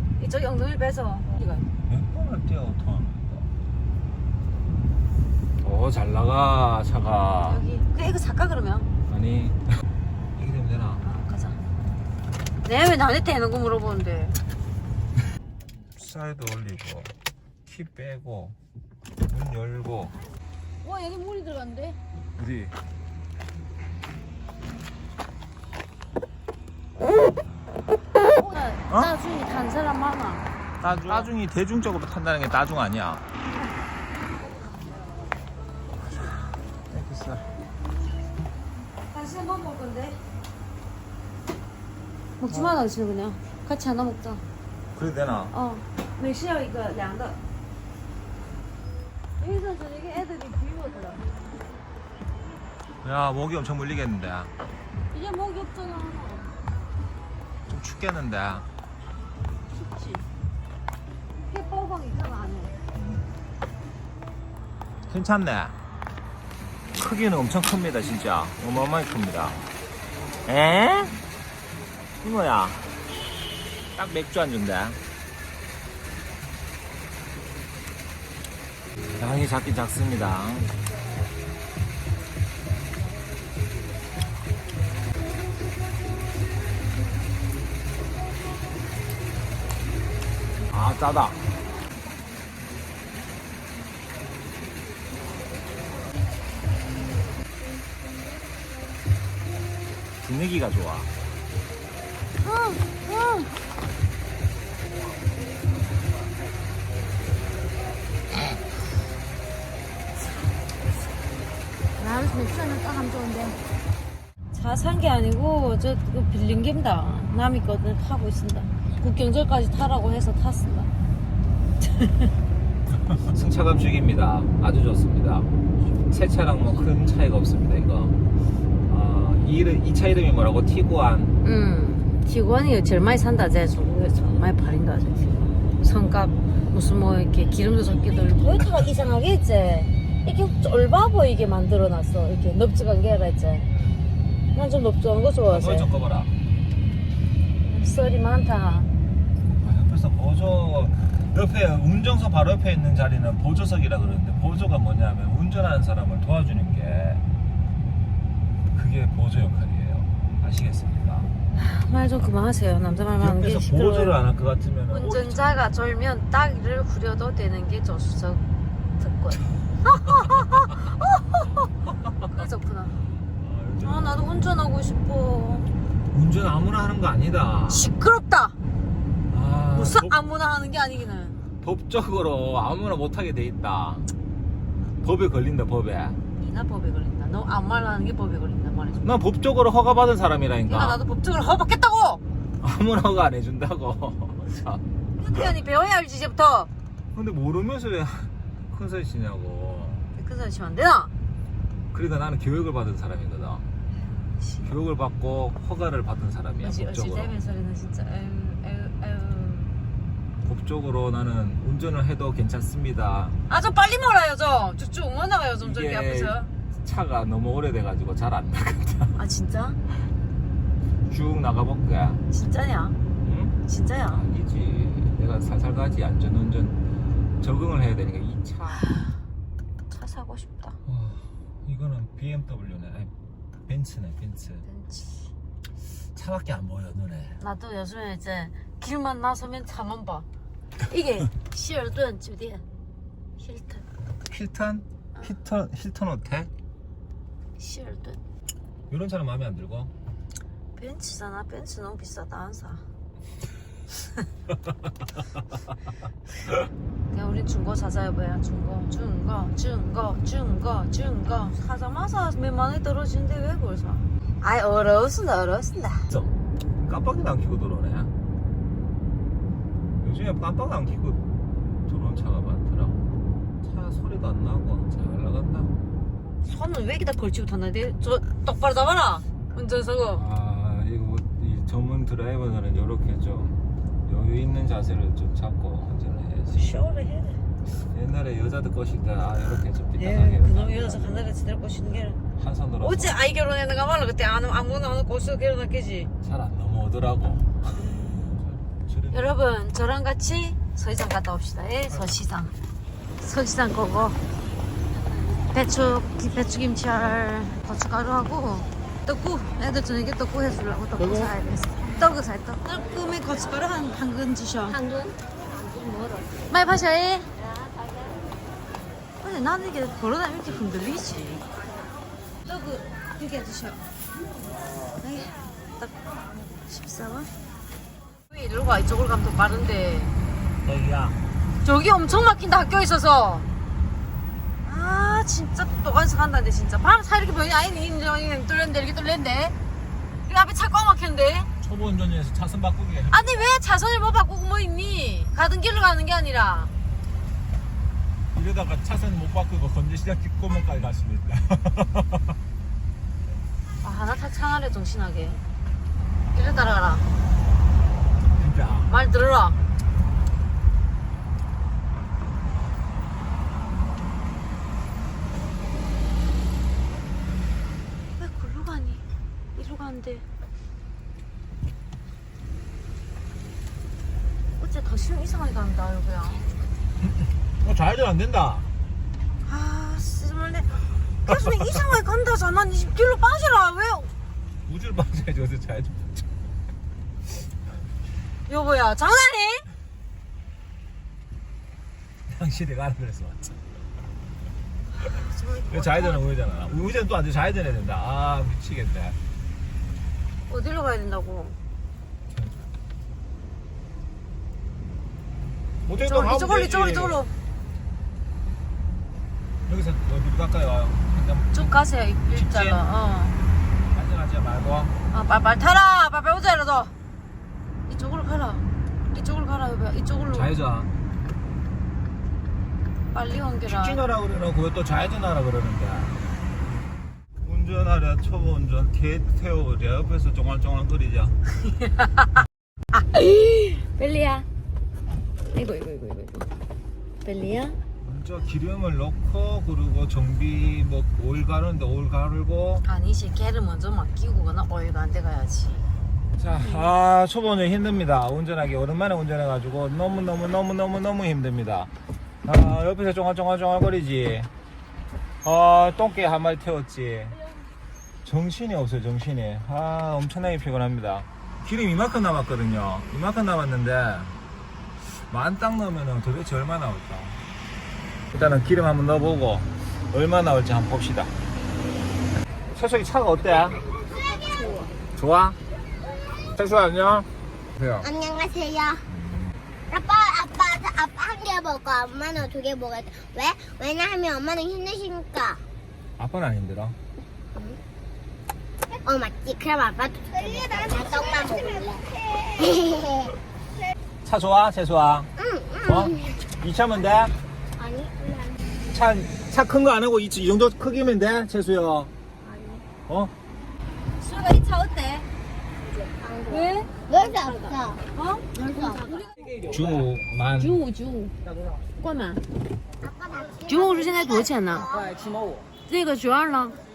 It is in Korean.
이쪽에 엉덩이를 빼서. 어. 이거. 띠아토 하는 거 오잘 나가 차가. 여기. 그 이거 살까 그러면? 아니. 이게 되면 되나? 아 가자. 내가 왜 나한테 거 물어보는데? 사이드 올리고 키 빼고 문 열고. 와 여기 물이 들어간대 어디? 어? 나중에 탄 사람 많아 따중. 따중이 대중적으로 탄다는 게 따중 아니야. 엑스. 다시 한 번 먹을 건데 먹지 마 당신 그냥 같이 하나 먹자 그래도 되나? 어 맥시아 이거 량다 여기서 저녁에 애들이 비우더라 야 목이 엄청 물리겠는데. 이제 목이 없잖아 좀 춥겠는데. 괜찮네. 크기는 엄청 큽니다 진짜. 어마어마하게 큽니다. 에? 이거야. 딱 맥주 안주인데. 양이 작긴 작습니다. 아 짜다. 분위기가 좋아. 나는 맥주 한잔 딱 하면 좋은데 차산게 아니고 저 그거 빌린 겁니다 남이 거든 타고 있습니다 국경절까지 타라고 해서 탔습니다 승차감 죽입니다. 아주 좋습니다. 새 차랑 뭐 큰 차이가 없습니다. 이거. 어, 이, 이름, 이 차 이름이 뭐라고? 티구안. 음, 기관이 제일 많이 산다, 제 중국에 정말 팔린다, 제 성값 무슨 뭐 이렇게 기름도 적게 들고 보이타가 이상하게 있지. 이렇게 쫄바 보이게 만들어놨어. 이렇게 넓적한 게 아니라 있지. 난 좀 넓적한 거 좋아하지. 보조 꺼봐라. 썰이 많다. 아, 옆에서 보조 옆에 운전석 바로 옆에 있는 자리는 보조석이라 그러는데 보조가 뭐냐면 운전하는 사람을 도와주는 게 그게 보조 역할이에요. 아시겠습니까? 말 좀 그만하세요. 남자 말 많은 게 옆에서 보조를 시끄러워요. 안 할 것 같으면 운전자가 졸면 딱이를 후려도 되는 게 조수석 특권. 그게 좋구나. 아 나도 운전하고 싶어. 운전 아무나 하는 거 아니다. 시끄럽다. 아, 무슨 법- 아무나 하는 게 아니기는. 법적으로 아무나 못하게 돼 있다. 법에 걸린다 법에. 이나 법에 걸린다. 너 아무 말 하는 게 법에 걸린다 말해줘. 난 법적으로 허가받은 그러니까 사람이라니까. 나도 법적으로 허박했다고. 아무나 허가 안 해준다고. 자, 태연이 배워야 알지 이제부터. 근데 모르면서 왜큰 소리 치냐고. 큰 소리 치면 안 되나? 그러니까 나는 교육을 받은 사람이거든. 교육을 받고 허가를 받은 사람이야 어찌 법적으로. 소리는 진짜. 에휴 에휴 에휴. 법적으로 나는 운전을 해도 괜찮습니다. 아 좀 빨리 몰아요 좀. 쭉쭉 응원 나가요 좀 저기 앞에서. 차가 너무 오래돼가지고 잘 안 나간다. 아 진짜? 쭉 나가볼게. 진짜냐? 응? 진짜야? 아니지. 내가 살살 가지 안전운전 적응을 해야 되니까 이 차. 차 사고 싶다. 와, 이거는 BMW네. 아니, 벤츠네, 벤츠. 벤츠. 차밖에 안 보여 눈에. 나도 요즘에 이제 길만 나서면 차만 봐. 이게 시尔顿酒店，힐튼. 힐턴? 어. 힐튼 힐튼 호텔? 싫을 듯. 이런 차는 마음에 안 들고? 벤츠잖아. 벤츠 너무 비싸다. 안사. 그냥 우리 중고 사자 여보야. 중고 중고 중고 중고 중고 사자마자 몇만 원 떨어지는데 왜 그걸 사? 아이 어려우신다. 어려우신다. 깜빡이도 안 켜고 들어오네. 요즘에 깜빡이 안 켜고 저런 차가 많더라고. 차 소리도 안 나고 잘 나간다 손은 왜 이렇게 다 걸치고 탔나데? 저 똑바로 잡아라! 운전석어 아 이거 이 전문 드라이버들은 이렇게 좀 여유 있는 자세를 좀 잡고 운전을 해야지. 쇼를 해야 돼. 옛날에 여자들 꼬실 때아 이렇게 좀 예, 삐딱하게 그놈 여자 하늘에 제대로 꼬시는 게 한 손으로 어째 아이 결혼했는가 말라 그때 아무 아무나 어느 꼬시고 결혼했겠지. 잘 안 넘어오더라고. 저렴- 여러분 저랑 같이 서시장 갔다 옵시다. 예 서시장. 서시장 거고 배추 기- 배추김치알 고춧가루하고 떡국 애들 저녁에 떡국 해주려고 떡국 사야 돼서 떡을 살 떡. 떡국에 고춧가루 한 한근 주셔. 한근? 많이 파셔 예? 근데 나는 이게 걸어다 이렇게 흔들리지. 떡을 두개 주셔. 네, 떡 14원? 왜 이리로 가 이쪽으로 가면 더 빠른데. 여기야. 저기 엄청 막힌다 학교 있어서 아 진짜 똑똑한 척 한다는데 진짜 차 이렇게 보니 아니 인정이 뚫렸는데 이렇게 뚫렸는데. 이 앞에 차 꽉 막혔는데. 초보 운전에서 차선 바꾸기 아니 왜 차선을 뭐 바꾸고 뭐 있니? 가던 길로 가는 게 아니라. 이러다가 차선 못 바꾸고 건재시장 갈 수도 있다. 아 하나 타 차나래 정신하게. 이리 따라가라. 진짜. 말 들어라 왜 글로 가니 가는데 어째 더 시험 이상하게 간다 여보야 어, 좌회전 안 된다. 아 씨발래 계속 이상하게 간다잖아 니 지금 뒤로 빠지라 왜 우주를 빠져야지 어디서 좌회전. 여보야 장난해? 당신이 가라 그래서 왔지. 이거 좌회전은 우회전하나. 우회전 또 안 돼. 좌회전 해야 된다. 아 미치겠네. 어디로 가야 된다고 어떻게 이쪽으로 이쪽으로 이쪽으로 이쪽으로 여기서 어디로 가까이 와요? 쭉 가세요 일- 직진? 일자로 어. 안전하지 말고. 아, 빨빨 타라. 빨빨 오자 이러도. 이쪽으로 가라. 이쪽으로 가라 여보야. 이쪽으로. 좌회전. 빨리 옮겨라. 직진하라 그러놓고 또 좌회전하라 그러는데. 운전하랴 초보 운전 개 태워보자 옆에서 쫑알쫑알 거리자. 벨리야. 이거 이거 이거 이거. 이거. 벨리야. 먼저 기름을 넣고 그리고 정비 뭐 오일 가르는데 오일 가르고 아니지. 걔를 먼저 맡기고 그나 어이가 안 돼 가야지. 자, 아 초보 운전 힘듭니다. 운전하기 오랜만에 운전해가지고 너무 너무 너무 너무 너무 힘듭니다. 아 옆에서 쫑알쫑알쫑알 거리지. 아 똥개 한 마리 태웠지. 정신이 없어요 정신이. 아 엄청나게 피곤합니다. 기름 이만큼 남았거든요. 이만큼 남았는데 만땅 넣으면 도대체 얼마 나올까? 일단은 기름 한번 넣어보고 얼마 나올지 한번 봅시다. 서석이 차가 어때? 좋아. 태수 안녕. 그래요. 안녕하세요. 아빠, 아빠, 아빠 한 개 먹고 엄마는 두 개 먹어야 돼. 왜? 왜냐하면 엄마는 힘드시니까. 아빠는 안 힘들어. 어 맞지 그럼 아빠도 나 떡만 먹을래 차 좋아? 제 좋아? 어? 이 차면 돼? 아니 차, 차 큰 거 안 하고 이, 이 정도 크기면 돼? 채수야 어? 수가 이 차 어때? 왜? 열수 없어 어? 열수 없어 주만 주주 꼬마 주로现在多少钱呢这个主要呢